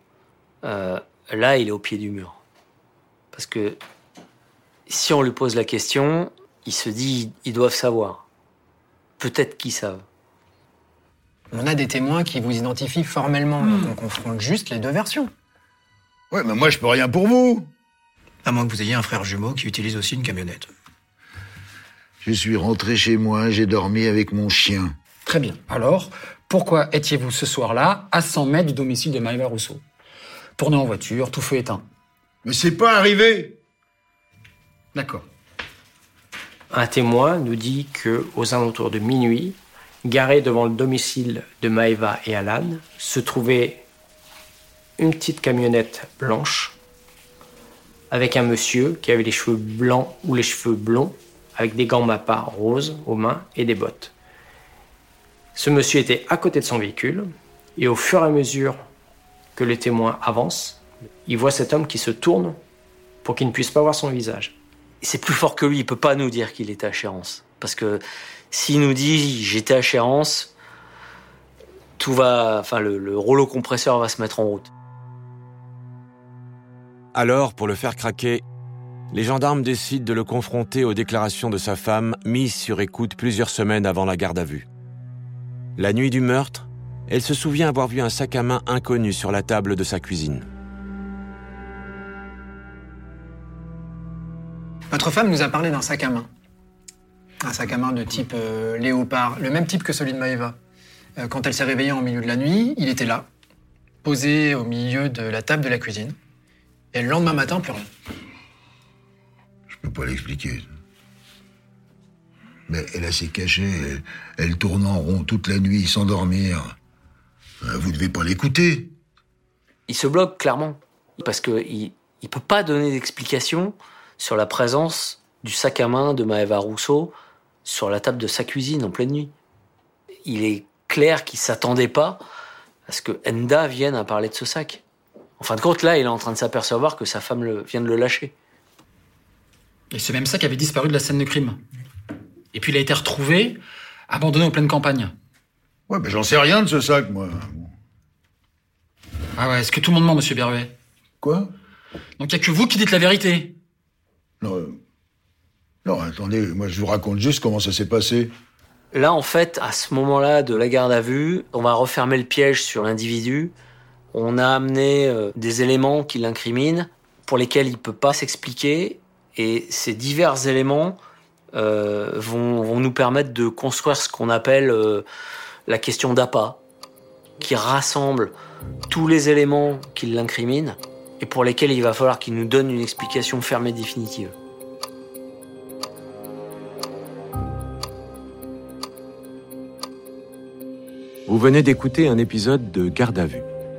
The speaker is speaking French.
euh, là, il est au pied du mur. Parce que si on lui pose la question, il se dit ils doivent savoir. Peut-être qu'ils savent. On a des témoins qui vous identifient formellement, donc on confronte juste les deux versions. Ouais, mais moi, je peux rien pour vous. À moins que vous ayez un frère jumeau qui utilise aussi une camionnette. Je suis rentré chez moi, j'ai dormi avec mon chien. Très bien. Alors, pourquoi étiez-vous ce soir-là à 100 mètres du domicile de Maëva Rousseau? Tourné en voiture, tout feu éteint. Mais c'est pas arrivé. D'accord. Un témoin nous dit que, aux alentours de minuit, garé devant le domicile de Maëva et Alan, se trouvait une petite camionnette blanche avec un monsieur qui avait les cheveux blancs ou les cheveux blonds, avec des gants mappa roses aux mains et des bottes. Ce monsieur était à côté de son véhicule, et au fur et à mesure que les témoins avancent, il voit cet homme qui se tourne pour qu'il ne puisse pas voir son visage. C'est plus fort que lui, il peut pas nous dire qu'il était à Chérence. Parce que s'il nous dit j'étais à Chérence, tout va, enfin le, le rouleau compresseur va se mettre en route. Alors, pour le faire craquer, les gendarmes décident de le confronter aux déclarations de sa femme, mise sur écoute plusieurs semaines avant la garde à vue. La nuit du meurtre, elle se souvient avoir vu un sac à main inconnu sur la table de sa cuisine. Votre femme nous a parlé d'un sac à main. Un sac à main de type euh, léopard, le même type que celui de Maëva. Euh, quand elle s'est réveillée en milieu de la nuit, il était là, posé au milieu de la table de la cuisine. Et le lendemain matin, plus rien. Je peux pas l'expliquer. Mais elle a s'est cachée, elle, elle tourne en rond toute la nuit sans dormir. Euh, Vous devez pas l'écouter. Il se bloque clairement. Parce que il, il peut pas donner d'explication sur la présence du sac à main de Maëva Rousseau sur la table de sa cuisine en pleine nuit. Il est clair qu'il s'attendait pas à ce que Enda vienne à parler de ce sac. En fin de compte, là, il est en train de s'apercevoir que sa femme le- vient de le lâcher. Et ce même sac avait disparu de la scène de crime. Et puis il a été retrouvé, abandonné en pleine campagne. Ouais, mais j'en sais rien de ce sac, moi. Ah ouais, est-ce que tout le monde ment, monsieur Berruet Quoi? Donc il y a que vous qui dites la vérité. Non, euh, non, attendez, moi je vous raconte juste comment ça s'est passé. Là, en fait, à ce moment-là de la garde à vue, on va refermer le piège sur l'individu. On a amené euh, des éléments qui l'incriminent, pour lesquels il peut pas s'expliquer. Et ces divers éléments euh, vont, nous permettre de construire ce qu'on appelle euh, la question d'appât, qui rassemble tous les éléments qui l'incriminent et pour lesquels il va falloir qu'il nous donne une explication ferme et définitive. Vous venez d'écouter un épisode de Garde à vue.